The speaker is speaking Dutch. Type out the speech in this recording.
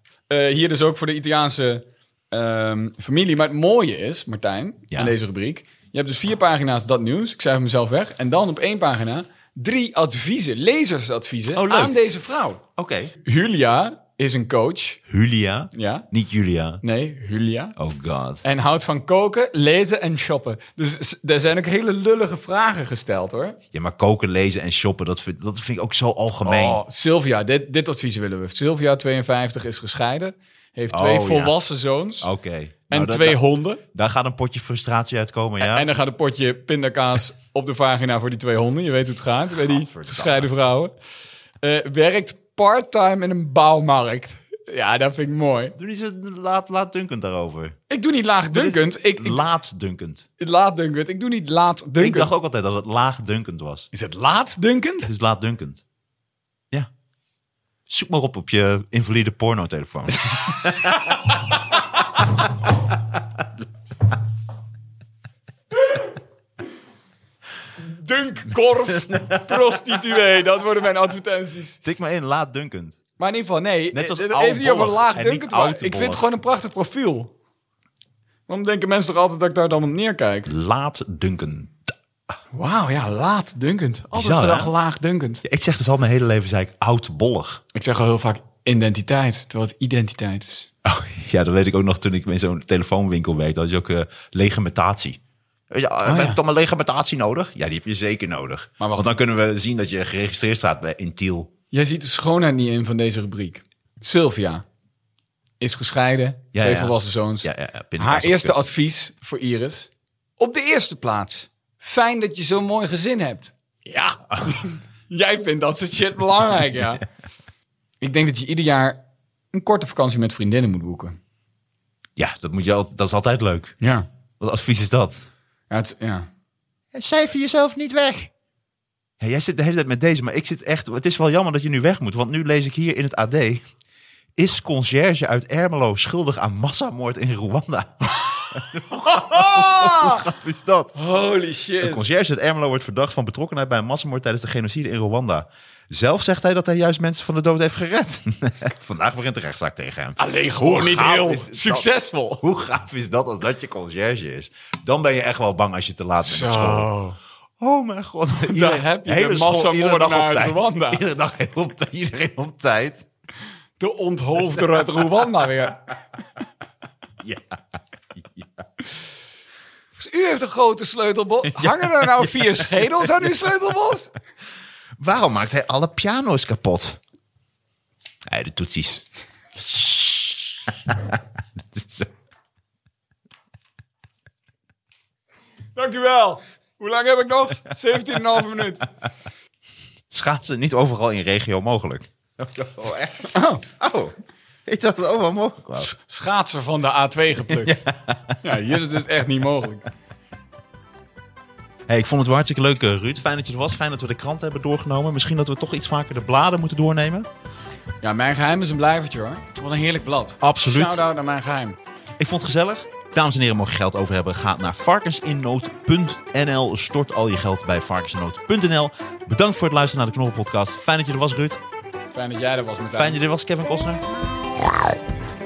Eh, hier dus ook voor de Italiaanse ehm, familie. Maar het mooie is, Martijn, Ja. in deze rubriek... je hebt dus vier pagina's dat nieuws, ik cijfer mezelf weg... en dan op één pagina drie adviezen, lezersadviezen Oh, leuk. aan deze vrouw. Oké. Julia is een coach, Julia. ja. Niet Julia. Nee, Julia. Oh god. En houdt van koken, lezen en shoppen. Dus s- er zijn ook hele lullige vragen gesteld, hoor. Ja, maar koken, lezen en shoppen, dat vind, dat vind ik ook zo algemeen. Oh, Sylvia, dit, dit advies willen we. Sylvia, 52, is gescheiden. Heeft twee Oh, ja. volwassen zoons. Oké. En Nou, dat- twee dat- honden. Daar gaat een potje frustratie uitkomen, ja. En dan gaat een potje pindakaas op de vagina voor die twee honden. Je weet hoe het gaat bij die Gadverdamme. gescheiden vrouwen. Eh, werkt part-time in een bouwmarkt. Ja, dat vind ik mooi. Doe niet zo laat, laatdunkend daarover. Ik doe niet laagdunkend. Ik, ik, Laatdunkend. laatdunkend. Ik doe niet Ik laatdunkend. dacht ook altijd dat het laagdunkend was. Is het laatdunkend? Het is laatdunkend. Ja. Zoek maar op op je invalide porno-telefoon. Dunkkorf, prostituee. Dat worden mijn advertenties. Tik maar in, laatdunkend. Maar in ieder geval, nee. Net zoals eh, Aal even niet over Bollig en laagdunkend. niet maar Aal Ik te vind het Bollig. gewoon een prachtig profiel. Waarom denken mensen toch altijd dat ik daar dan op neerkijk? Laatdunkend. Wauw, ja, laatdunkend. Altijd Bizar, gedacht hè? laagdunkend. Ja, ik zeg dus al mijn hele leven, zei ik, oudbollig. Ik zeg al heel vaak identiteit, terwijl het identiteit is. Oh, ja, dat weet ik ook nog toen ik in zo'n telefoonwinkel werkte. had je ook eh, legemetatie. Ja, heb ja. ik dan mijn legemetatie nodig? Ja, die heb je zeker nodig. wacht. Want dan kunnen we zien dat je geregistreerd staat bij- in Tiel. Jij ziet de schoonheid niet in van deze rubriek. Sylvia, is gescheiden. Ja, twee ja. volwassen zoons. Ja, ja, ja, pindakaas Haar op de eerste kust. advies voor Iris. Op de eerste plaats. Fijn dat je zo'n mooi gezin hebt. Ja. Jij vindt dat soort shit belangrijk, ja. Ik denk dat je ieder jaar een korte vakantie met vriendinnen moet boeken. Ja, dat, moet je altijd, dat is altijd leuk. Ja. Wat advies is dat? Ja, het, ja. Cijfer jezelf niet weg. Ja, jij zit de hele tijd met deze, maar ik zit echt... Het is wel jammer dat je nu weg moet, want nu lees ik hier in het AD... Is conciërge uit Ermelo schuldig aan massamoord in Rwanda? Hoe gaaf is dat? Holy Een shit. conciërge uit Ermelo wordt verdacht van betrokkenheid bij een massamoord tijdens de genocide in Rwanda. Zelf zegt hij dat hij juist mensen van de dood heeft gered. Vandaag begint de rechtszaak tegen hem. Alleen gewoon niet gaaf heel is dit succesvol. Hoe gaaf is dat als dat je conciërge is? Dan ben je echt wel bang als je te laat bent op school. Zo. Oh mijn god. Iedere- heb je hele de school, iedere dag op massamoordenaar uit tijd. Rwanda. Iedere dag heel op, iedereen op tijd. De onthoofde uit Rwanda weer. Ja. U heeft een grote sleutelbos. Hangen er nou vier schedels aan uw sleutelbos? Waarom maakt hij alle piano's kapot? Hij de toetsies. Dat is eh, zo- Dankjewel. Hoe lang heb ik nog? 17,5 minuut. Schaatsen niet overal in regio mogelijk. Oh, echt? Oh. Ik dacht dat het overal mogelijk was. Schaatsen van de A2 geplukt. Ja, hier is het echt niet mogelijk. Hey, ik vond het wel hartstikke leuk, eh, Ruud. Fijn dat je er was. Fijn dat we de krant hebben doorgenomen. Misschien dat we toch iets vaker de bladen moeten doornemen. Ja, mijn geheim is een blijvertje hoor. Wat een heerlijk blad. Absoluut. Shout-out naar mijn geheim. Ik vond het gezellig. Dames en heren, mocht je geld over hebben, ga naar varkensinnood.nl. Stort al je geld bij varkensinnood.nl. Bedankt voor het luisteren naar de Knorrelpodcast. Fijn dat je er was, Ruud. Fijn dat jij er was, Martijn. Fijn dat je er was, Kevin Kostner.